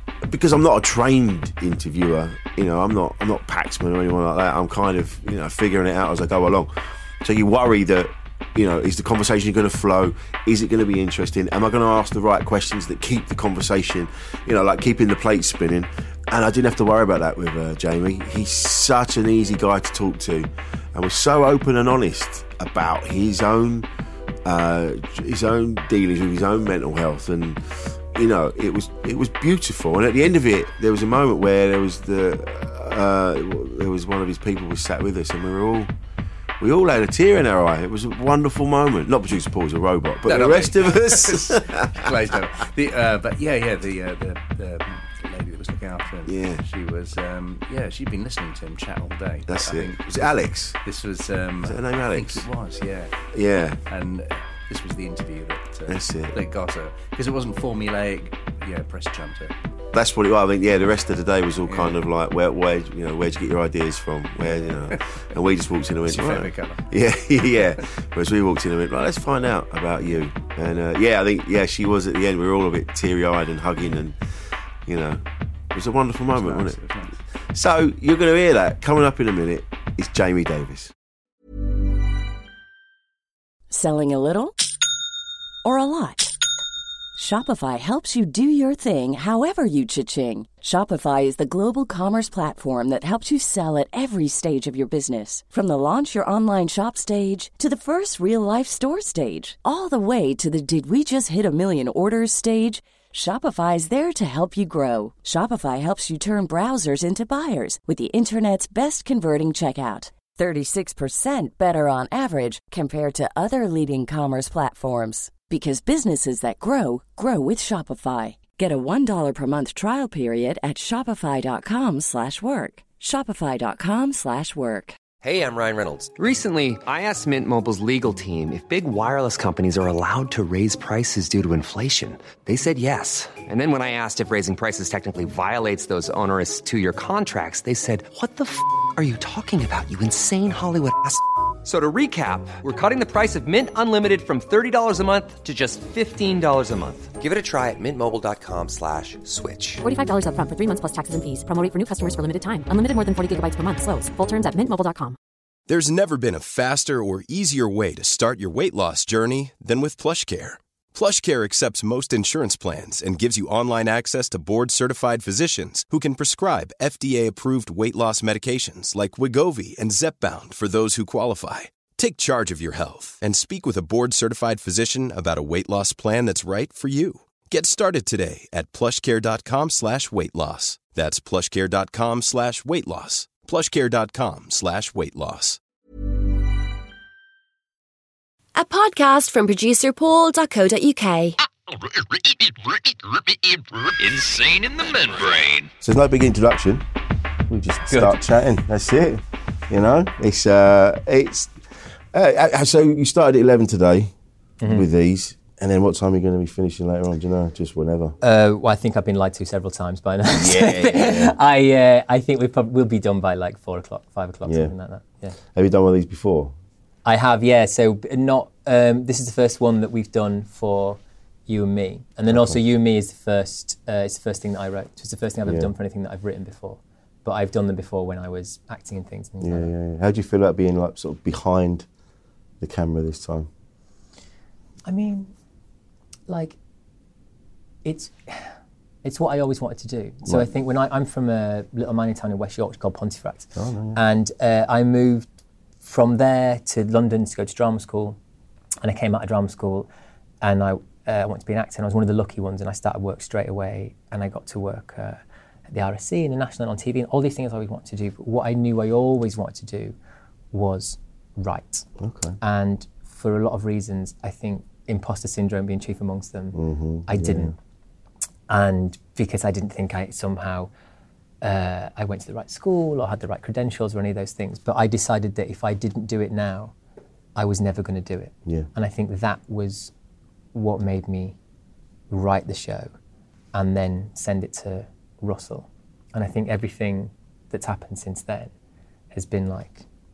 Because I'm not a trained interviewer, you know, I'm not I'm not Paxman or anyone like that. I'm kind of you know figuring it out as I go along. So you worry that you know, is the conversation going to flow? Is it going to be interesting? Am I going to ask the right questions that keep the conversation, you know, like keeping the plate spinning? And I didn't have to worry about that with uh, Jamie. He's such an easy guy to talk to, and was so open and honest about his own, uh, his own dealings with his own mental health, and you know, it was it was beautiful. And at the end of it, there was a moment where there was the uh, there was one of his people was sat with us, and we were all we all had a tear in our eye. It was a wonderful moment. Not producer Paul's a robot, but No, the rest me. of us. Glazed over. The, uh, but yeah, yeah, the, uh, the, the lady that was looking after him. Yeah. She was, um, yeah, she'd been listening to him chat all day. That's I it. think Was it Alex? This was. Um, her name I Alex? think it was, yeah. Yeah, And this was the interview that, uh, that got her. Because it wasn't formulaic, yeah, press jumped her. That's what it was. I think. Yeah, the rest of the day was all kind of like, where, where, you know, where'd you get your ideas from? Where, you know, and we just walked in and went, What's right. Yeah, yeah. Whereas we walked in and went, right, let's find out about you. And uh, yeah, I think yeah, she was at the end. We were all a bit teary eyed and hugging, and you know, it was a wonderful moment, Nice, wasn't it was nice. So you're going to hear that coming up in a minute. It's Jamie Davis. Selling a little or a lot? Shopify helps you do your thing however you cha-ching. Shopify is the global commerce platform that helps you sell at every stage of your business. From the launch your online shop stage to the first real life store stage, all the way to the did we just hit a million orders stage. Shopify is there to help you grow. Shopify helps you turn browsers into buyers with the internet's best converting checkout. 36% better on average compared to other leading commerce platforms because businesses that grow grow with Shopify. Get a $1 per month trial period at shopify.com/work. shopify.com/work. Hey, I'm Ryan Reynolds. Recently, I asked Mint Mobile's legal team if big wireless companies are allowed to raise prices due to inflation. They said yes. And then when I asked if raising prices technically violates those onerous two-year contracts, they said, "What the f*** are you talking about? You insane Hollywood ass." So to recap, we're cutting the price of Mint Unlimited from $30 a month to just $15 a month. Give it a try at mintmobile.com slash switch. $45 upfront for three months plus taxes and fees. Promo rate for new customers for limited time. Unlimited more than 40 gigabytes per month. Slows. Full terms at mintmobile.com. There's never been a faster or easier way to start your weight loss journey than with PlushCare. PlushCare accepts most insurance plans and gives you online access to board-certified physicians who can prescribe FDA-approved weight loss medications like Wegovy and Zepbound for those who qualify. Take charge of your health and speak with a board-certified physician about a weight loss plan that's right for you. Get started today at plushcare.com slash weight loss. That's plushcare.com slash weight loss. plushcare.com slash weight loss. A podcast from producer paul.co.uk. Insane in the membrane. So there's no big introduction. We just start chatting. That's it. You know, it's uh, it's. Uh, uh, so you started at eleven today Mm-hmm. with these, and then what time are you going to be finishing later on? Do you know? Just whenever. Uh, well, I think I've been lied to several times by now. Yeah, yeah, yeah. I uh, I think we prob- we'll be done by like four o'clock, five o'clock, Yeah. something like that. Yeah. Have you done one of these before? I have, yeah. So not. Um, this is the first one that we've done for you and me, and then also you and me is the first. Uh, it's the first thing that I wrote. It's the first thing I've ever Yeah. done for anything that I've written before. But I've done them before when I was acting and things. And things Yeah, like yeah, yeah. How do you feel about being like sort of behind the camera this time? I mean, like, it's it's what I always wanted to do. So I think when I, I'm from a little mining town in West Yorkshire called Pontefract, Oh, and uh, I moved from there to London to go to drama school, and I came out of drama school, and I uh, wanted to be an actor, and I was one of the lucky ones, and I started work straight away, and I got to work. Uh, at the RSC and the National and on TV and all these things I always wanted to do. But what I knew I always wanted to do was write. Okay. And for a lot of reasons, I think imposter syndrome being chief amongst them, Mm-hmm. I didn't. And because I didn't think I somehow uh, I went to the right school or had the right credentials or any of those things, but I decided that if I didn't do it now, I was never going to do it. Yeah. And I think that was what made me write the show and then send it to Russell. And I think everything that's happened since then has been like